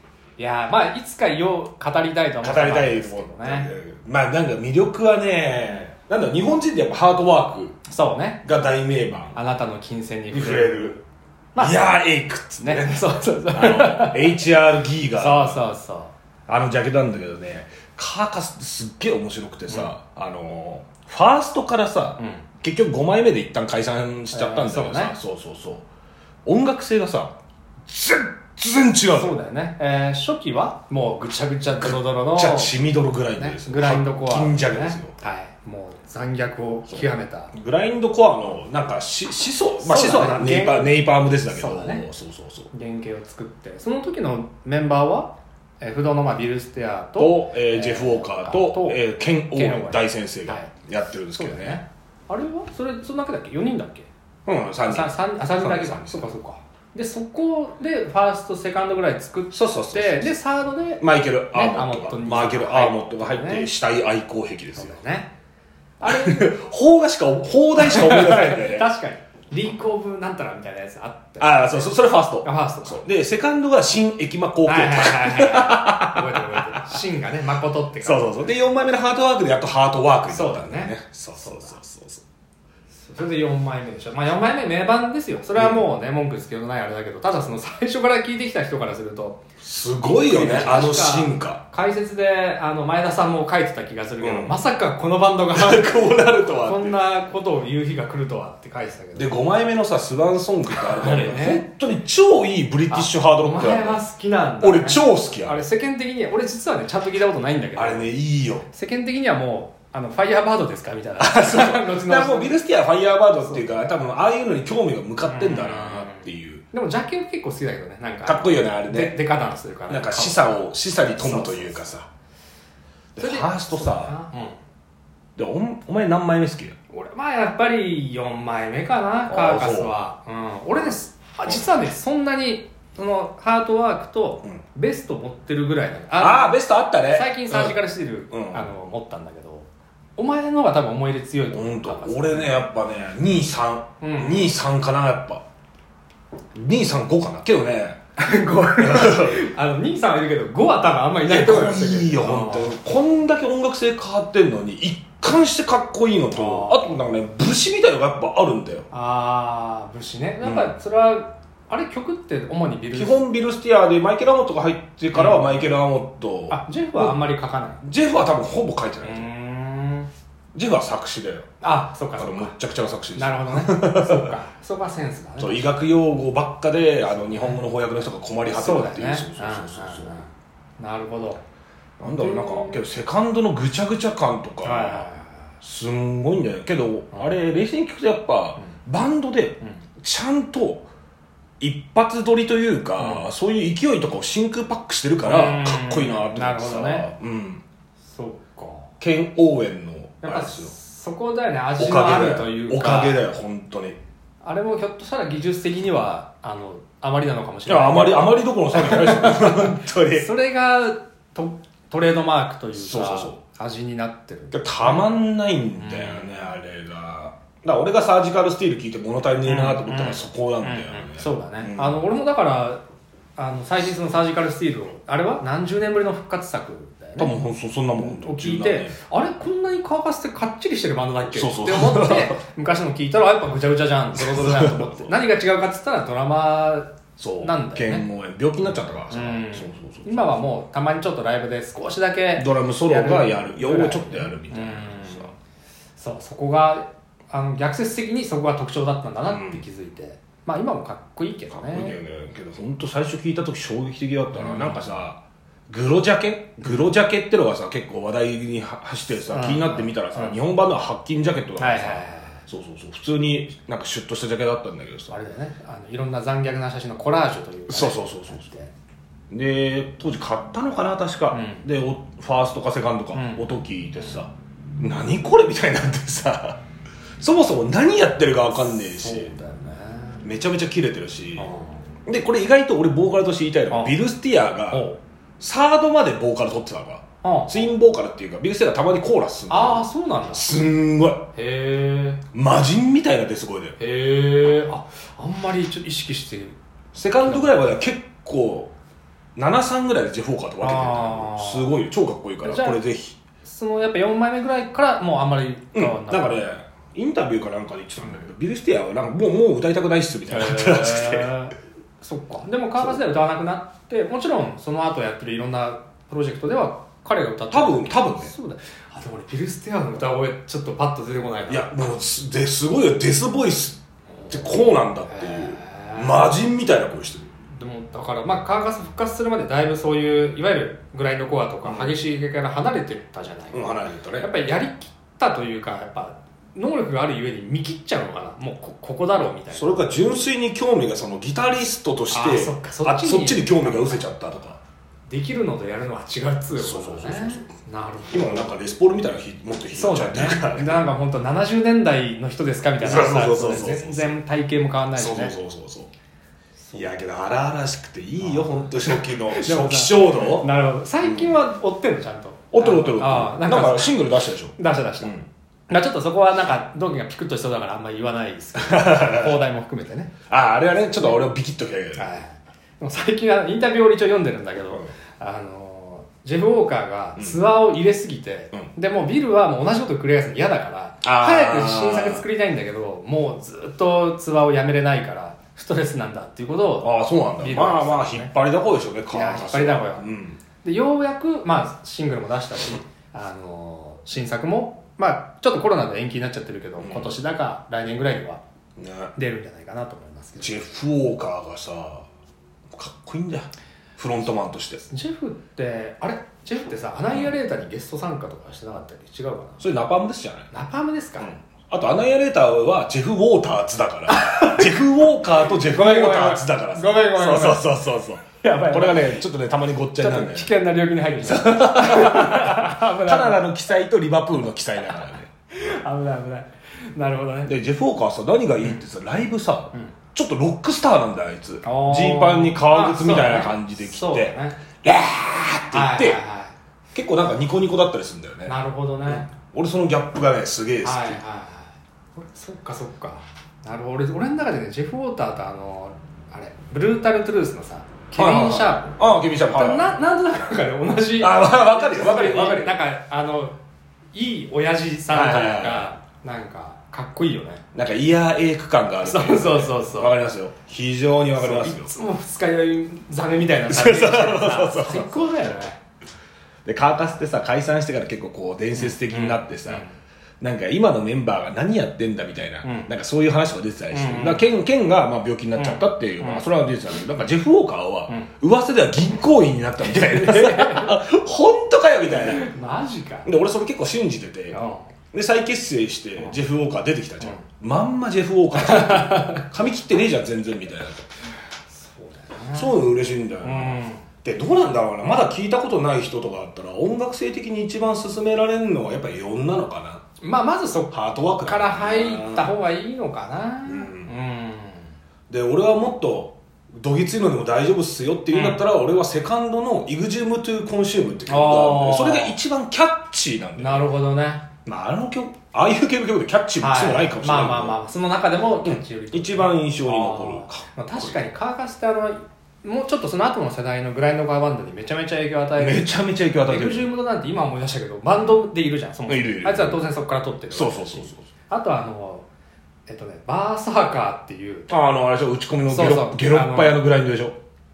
いやーまあいつかよう語りたいとは語り思ってたんたいでとすけ思どって、ねまあなんか魅力はねなんだろう日本人ってやっぱハードワークそうねが大名盤あなたの金銭にに触触れれるる、まあいやーエイクっつってねねそうそうそうそうあの HR ギーがそうそうあのジャケなんだけどねカーカスってすっげえ面白くてさ、あのーファーストからさ、うん結局5枚目で一旦解散しちゃったんだけどさ、えーそうそうそう音楽性がさ全然違うそうだよね、えー、初期はもうぐちゃぐちゃドロドロのじゃあ血みどろグラインドねですよ、グラインドコア金ジャケですよ、ねはいもう残虐を極めたグラインドコアのなんかし始祖まあ始祖そうはだねネイパーネイパームですだけどそうだねそうそうそう原型を作ってその時のメンバーは、えー不動のまあビル・ステアとと、えージェフ・ウォーカーと、えーケン・オケンーオーウウェンン大先生がはいやってるんですそけうどだね,、よねあれはそれそんだけだっけ4人だっけうん3人さ三あ三人だけか三人そうかそうかでそこでファーストセカンドぐらい作ってそうそうそうそうでサードでマイケル・アーモットが、ねマイケル・アーモットが入っはいて死体愛好癖ですそうよだよねあれ 邦画しか邦題しか思い出せないんだよね確かにリーク・オブ・なんたらみたいなやつあったよああそうそうそれファーストあファーストそうでセカンドが新駅魔高校はいはいはいはい覚えてる覚えてるシンがね誠ってそうそうそうで4枚目のハートワークでやっとハートワークになったんだよねそそうだねうそうそうそうそれで4枚目でしょまあ4枚目名盤ですよそれはもうね文句つけようないあれだけどただその最初から聞いてきた人からするとすごいよね確かあの進化解説であの前田さんも書いてた気がするけど、うんまさかこのバ ンドがこうなるとこはんなことを言う日が来るとはって書いてたけどで5枚目のさ「スワンソング」ってアルバムあれね本当に超いいブリティッシュハードロックお前だは好きなんだ、ね、俺超好きあやれ世間的に俺実はねちゃんと聞いたことないんだけどあれねいいよ世間的にはもうあのファイヤーバードですか みたいな 後だからも々うビル・スティアはファイヤーバードっていうか多分ああいうのに興味が向かってんだなっていうでもジャケは結構好きだけどねなんかかっこいいよねあれでねデカダンスというかなんか示唆を示唆に富むというかさでそフれでァーストさうんでおお前何枚目好きだよ俺まあやっぱり4枚目かなカーカスはう、ん、俺ですあ実はねそんなにそのハートワークとうんベスト持ってるぐらいなのああーベストあったね最近サージカルシール、うんあの持ったんだけどお前の方が多分思い入れ強いと思本う当カーカス俺ね やっぱねうん232かなやっぱ235かなけどねあの兄さんはいるけど5は多分あんまりいないと思うんだけどいいよ本当にこんだけ音楽性変わってんのに一貫してかっこいいのとあーあとなんかね武士みたいのがやっぱあるんだよああ武士ねなんかそれは、あれ曲って主にビル基本ビル・スティアでマイケル・アモットが入ってからはマイケル・アモット、あジェフはあんまり書かな、ジェフは多分ほぼ書いてないいうんジェフは作詞だよあそうかあそのうむっかちゃくちゃな作詞ですなるほど ねそうかそこはセンスだねそう医学用語ばっかであの日本語の翻訳の人が困り果てるっていうそうそうそうそううんうんうんなるほどなんだろうなんかけどセカンドのぐちゃぐちゃ感とか、はいはいすんごいんだよけどあれ冷静に聞くとやっぱ、バンドでちゃんと一発撮りというか、そういう勢いとかを真空パックしてるから、うんかっこいいなと思ってなるほさ、どねうん、そうかケン・オーウェンのやっあぱれですよそこだよねお味のあかげだるといようおかかげだよ本当にいあれもひょっとしたら技術的にはあのあまりなのかもしれないやあまりあまりどころの騒ぎじゃないですよ本当にそれがトトレードマークというかそうそうそう味になってるたまんないんだよね、あれがだから俺がサージカルスティール聞いて物足りねえなと思ったのはそこなんだよね、そうだね、うんあの俺もだからあの最新そのサージカルスティールをあれは何十年ぶりの復活作だよ多ね分ほんそそんなもんほんとを聞い17てあれこんなに乾かせてかっちりしてるバンドだっけそうそうって思って 昔の聞いたらあやっぱぐちゃぐちゃじゃんドロドロじゃんと思っそうそうて何が違うかっつっ たらドラマそうなんだよね剣も病気になっちゃったからさ、うんそうそうそう今はもうたまにちょっとライブで少しだけドラムソロがやるやるようちょっとやるみたいなうんさそうそこがあの逆説的にそこが特徴だったんだなって気づいて、まあ今もかっこいいけどかっこいいんだよねねけど本当最初聞いた時衝撃的だったな、うんなんかさグロジャケグロジャケってのがさ結構話題には走ってさ、うん気になってみたらさ、うん日本版のは白金ジャケットだかはいらはいさ、はいそうそうそう普通になんかシュッとしたジャケだったんだけどさあれだよねあのいろんな残虐な写真のコラージュというかね、そうそうそうそうやってで当時買ったのかな確か、うんでおファーストかセカンドか、うん音聞いてさ何これみたいになってさそもそも何やってるか分かんねえそうしだよねめちゃめちゃキレてるしうでこれ意外と俺ボーカルとして言いたいのうはんビル・スティアんがサードまでボーカル取ってたのかうんらツインボーカルっていうかビル・スティアがたまにコーラスするのああそうなんだへすんごいえ魔人みたいな出す声でへえああんまりちょっと意識してセカンドぐらいまでは結構73ぐらいでジェフォーカーと分あけてーるすごいよ超かっこいいからじゃあこれぜひそのやっぱ4枚目ぐらいからもうあんまりうん、変わなんんないかねインタビューかなんかで言ってたんだけどビル・スティアはなんかもうもう歌いたくないっすみたいなことらしくて、 そっかでもカーカスでは歌わなくなってもちろんその後やってるいろんなプロジェクトでは彼が歌ってる多分多分ねそうだあでも俺ビル・ステアの歌声ちょっとパッと出てこないないやもうすですごいよデスボイスってこうなんだっていうへー魔人みたいな声してるでもだからまあカーカス復活するまでだいぶそういういわゆるグラインドコアとか激しい経験から離れてたじゃない、うん離れてたやっねぱりやりきったというかやっぱ能力があるゆえに見切っちゃうのかなもうこここだろうみたいなそれか純粋に興味がそのギタリストとしてあそっかそっちにあそっちに興味が失せちゃったとかできるのとやるのは違うっつうことだねそうそうそうそなるほど今もなんかレスポールみたいなのひもっと弾いちゃそうっだよてるからね。なんか本当70年代の人ですかみたいな話だそうそうそうそう全然体型も変わんないしそうね。そうそうそうそういやけど荒々しくていいよ本当初期のでも初期衝動なるほど。最近は追ってんのちゃんと。おっとるおっとるあなあ、んなんかかシングル出したでしょ出した出した。うんまあちょっとそこはなんか同期がピクッとしそうだからあんまり言わないです けど、放題も含めてね。あああれはねちょっと俺をビキッときゃいけないはい。でも最近はインタビューを一応読んでるんだけど、うんあのジェフ・ウォーカーがツアーを入れすぎて、うでもうビルはもう同じこと繰り返すの嫌だからあー早く新作作りたいんだけどもうずっとツアーをやめれないからストレスなんだっていうことをああそうなんだビールまあまあですね引っ張りだこでしょうねいや引っ張りだこようんでようやく、まあ、シングルも出したし、あの新作も、まあ、ちょっとコロナで延期になっちゃってるけど、うん今年だか来年ぐらいにはね出るんじゃないかなと思いますけどジェフ・ウォーカーがさかっこいいんだよフロントマンとしてジェフってあれジェフってさアナイアレーターにゲスト参加とかしてなかったっけ違うかなそれナパームですじゃないナパームですか、あとアナイアレーターはジェフ・ウォーターズだから ジェフ・ウォーカーとジェフ・ウォーターズだからごめんごめんごめんそうそうそうそうやばいこれがねちょっとねたまにごっちちゃょになっるんとだよね危険な領域に入ってきた 危ないカナダの記載とリバプールの記載だからね危ない危ないなるほどねでジェフ・ウォーカーさ何がいいってさライブさ、んちょっとロックスターなんだよあいつジあーーパンに革靴みたいな感じであ着て、そうだねラーって言って、はいはいは結構なんかニコニコだったりするんだよいねなるほどね、はい俺そのギャップがねすげえ好き、はいはい俺そっかそっかなるほど俺俺の中でねジェフ・ウォーターとあのあれブルータル・トゥルースのさケビン・シャーププああケビン・シャープ、はいはいななんとなくなんかね同じあわわかる よわかるよわかるよなんかあのいい親父さんというか、はいはいはなんかかっこいいよ ねなんかイヤーエイク感があるそうそうそうそうわかりますよ非常にわかりますいよつも二日酔いザメみたいな感じでそうそうそう最高だよねでカーカスってさ解散してから結構こう伝説的になってさ、うんうんなんか今のメンバーが何やってんだみたいな、うんなんかそういう話が出てたりして、うんうだんからケンケンがまあ病気になっちゃったっていう、うんまあ、それは出てたんだけどなんかジェフ・ウォーカーは噂では銀行員になったみたいな さ本当かよみたいなマジかで俺それ結構信じててで再結成してジェフ・ウォーカー出てきたじゃん、まんまジェフ・ウォーカーじゃん髪切ってねえじゃん全然みたいなそうだよねそういうの嬉しいんだよ、うんでどうなんだろうなまだ聞いたことない人とかだったら音楽性的に一番勧められるのはやっぱり4なのかなまあまずそこハートワークだから入った方がいいのかなうん、で俺はもっとどぎついのでも大丈夫っすよって言うんだったら、俺はセカンドの「イグジウム・トゥ・コンシューム」って曲があるんだけどそあーれが一番キャッチーなんだよ、なるほどねまあ、あの曲ああいう系の曲でキャッチーもクソもないかもしれないはけど、まあまあまあその中でもキャッチより、一番印象に残るあーまあ、確かにカーカスってあのもうちょっとその後の世代のグラインドガーバンドにめちゃめちゃ影響を与えるめちゃめちゃ影響与えエてクるジュームドなんて今思い出したけどバンドでいるじゃんそもそもいるいるあいつは当然そこから撮ってるそうそうそうそうあとはあのえっとねバーサーカーっていうあのあれでしょ打ち込みのゲロそうそうゲロッパ屋のグラインドでしょ